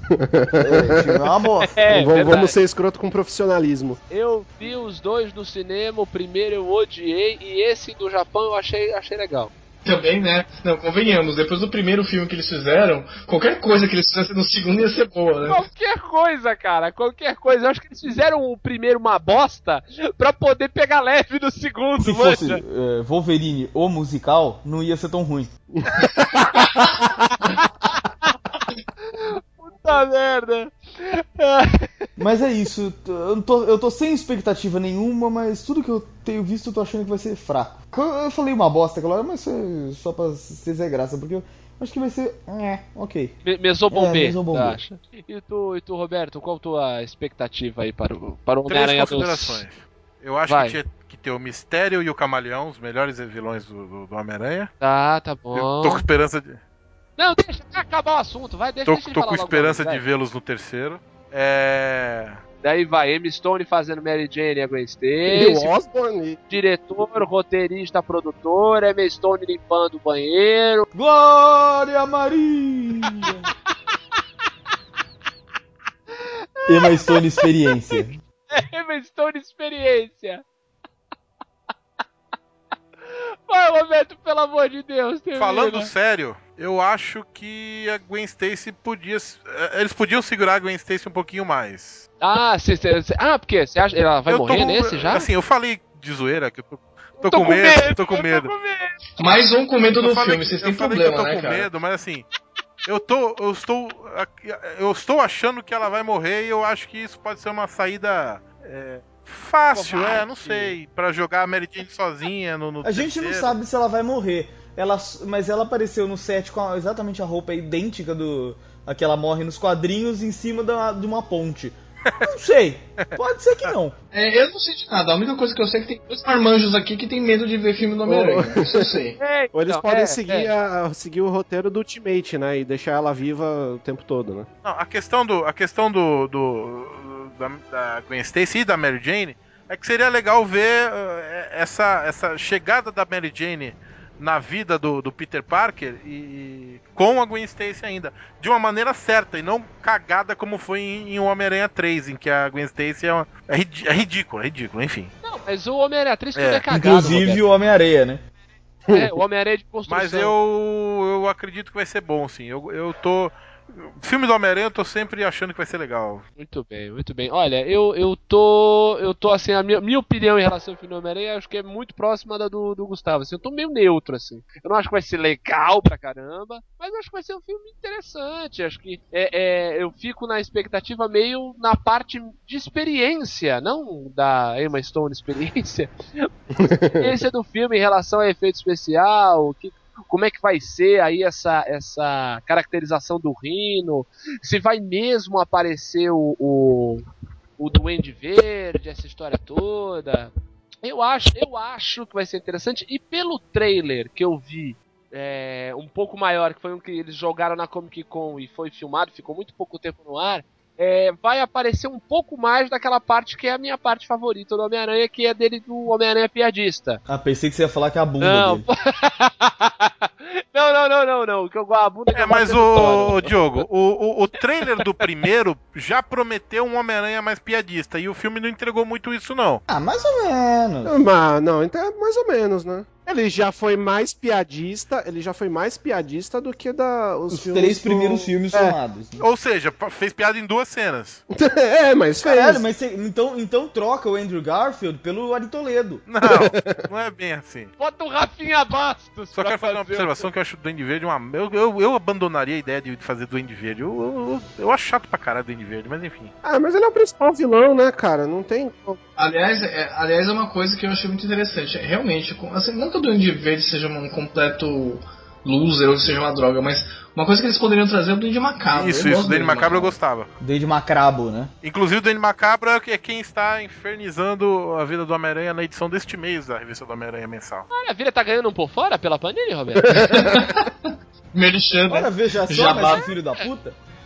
É, é uma bosta. É, vamos, vamos ser escroto com profissionalismo. Eu vi os dois no cinema, o primeiro eu odiei e esse do Japão eu achei, achei legal. Também, né? Não, convenhamos, depois do primeiro filme que eles fizeram, qualquer coisa que eles fizessem no segundo ia ser boa, né? Qualquer coisa, cara, qualquer coisa. Eu acho que eles fizeram o primeiro uma bosta pra poder pegar leve no segundo, Se fosse é, Wolverine o musical, não ia ser tão ruim. Puta merda. Mas é isso, eu tô, eu tô sem expectativa nenhuma, mas tudo que eu tenho visto eu tô achando que vai ser fraco. Eu eu falei uma bosta aquela hora, mas é só pra ser Zé Graça, porque eu acho que vai ser. É, ok. Me- Mesobombê, É, Mesobombê. acha? E tu, e tu, Roberto, qual tua expectativa aí para o, para o Três Homem-Aranha 2? considerações. Eu acho Vai. que tinha que ter o Mistério e o Camaleão, os melhores vilões do, do, do Homem-Aranha. Tá, tá Eu bom. tô com esperança de, Não, deixa acabar o assunto, vai, deixa, tô, deixa tô com esperança logo, de vê-los no terceiro. É. Daí vai, Emma Stone fazendo Mary Jane e a Gwen E Stacy, o Osborne. diretor, roteirista, produtor, Emma Stone limpando o banheiro. Glória Maria! Emma Stone Experiência. Emma Stone experiência. Vai, Roberto, pelo amor de Deus, termina. Falando sério, eu acho que a Gwen Stacy podia. eh, Eles podiam segurar a Gwen Stacy um pouquinho mais. Ah, cê, cê, cê- ah, porque você acha ela vai Eu tô morrer com- nesse já? Assim, eu falei de zoeira, que eu tô, tô com, medo, tô com medo. Tô com medo. Mais um com medo falei filme, vocês eu têm falei problema, que eu tô né, com cara? medo, mas assim, eu tô, eu estou, eu estou achando que ela vai morrer e eu acho que isso pode ser uma saída é, fácil, Covarde. é, não sei, Pra jogar a Mary Jane sozinha no, no A gente não terceiro. sabe se ela vai morrer. Ela, mas ela apareceu no set com a- exatamente a roupa idêntica do a que ela morre nos quadrinhos em cima da- de uma ponte. Não sei. Pode ser que não. É, eu não sei de nada. A única coisa que eu sei é que tem dois marmanjos aqui que tem medo de ver filme do Homem-Aranha. Isso eu sei. É, Ou eles então, podem é, seguir, é. a- seguir o roteiro do Ultimate, né? E deixar ela viva o tempo todo, né? Não, a questão do. A questão do. do da, da Gwen Stacy e da Mary Jane é que seria legal ver eh, essa, essa chegada da Mary Jane na vida do, do Peter Parker e, e com a Gwen Stacy ainda. De uma maneira certa e não cagada como foi em, em Homem-Aranha 3, em que a Gwen Stacy é, uma, é, rid- é ridículo, é ridículo, enfim. Não, mas o Homem-Aranha 3 tudo É, é, cagado. Inclusive o Homem-Areia, né? Roberto. É, o Homem-Aranha de construção. Mas eu, eu acredito que vai ser bom, sim. Eu, eu tô. Filme do Homem-Aranha eu tô sempre achando que vai ser legal. Muito bem, muito bem. Olha, eu, eu tô. Eu tô assim, a minha, minha opinião em relação ao filme do Homem-Aranha acho que é muito próxima da do, do Gustavo. Assim, eu tô meio neutro, assim. Eu não acho que vai ser legal pra caramba, mas eu acho que vai ser um filme interessante. Acho que é, é, eu fico na expectativa meio na parte de experiência, não da Emma Stone experiência. experiência do filme em relação a efeito especial, o que como é que vai ser aí essa, essa caracterização do Rino, se vai mesmo aparecer o, o, o Duende Verde, essa história toda. Eu acho, eu acho que vai ser interessante, e pelo trailer que eu vi, é, um pouco maior, que foi um que eles jogaram na Comic Con e foi filmado, ficou muito pouco tempo no ar, é, vai aparecer um pouco mais daquela parte que é a minha parte favorita do Homem-Aranha, que é dele do Homem-Aranha piadista. Ah, pensei que você ia falar que é a bunda Não. dele. não, não, não, não, não. O que eu a bunda que É, mas no o, o Diogo, o, o, o trailer do primeiro já prometeu um Homem-Aranha mais piadista e o filme não entregou muito isso, não. Ah, mais ou menos. Mas, não, então é mais ou menos, né? Ele já foi mais piadista, ele já foi mais piadista do que da, os, Os três do- primeiros filmes É. somados. né? Ou seja, fez piada em duas cenas. é, mas fez. Caralho, mas você- então, então troca o Andrew Garfield pelo Ari Toledo. Não, não é bem assim. Bota o Rafinha Bastos. Só quero fazer uma fazer o- observação que eu acho o Duende Verde uma. Eu, eu, eu abandonaria a ideia de fazer Duende Verde. Eu, eu, eu, acho chato pra caralho Duende Verde, mas enfim. Ah, mas ele é o principal vilão, né, cara? Não tem. Aliás, é, aliás, é uma coisa que eu achei muito interessante. Realmente, com- assim, não que o Duende Verde seja um completo loser ou seja uma droga, mas uma coisa que eles poderiam trazer é o Duende Macabro. isso, Eu isso, o Duende Macabro eu gostava. Desde Macrabo, né? Inclusive o Duende Macabro é que- é quem está infernizando a vida do Homem-Aranha na edição deste mês da revista do Homem-Aranha mensal. Olha, a Vira tá ganhando um por fora pela Panini, Roberto? Merchan, né? Olha, veja só, Jabá. mas filho da puta.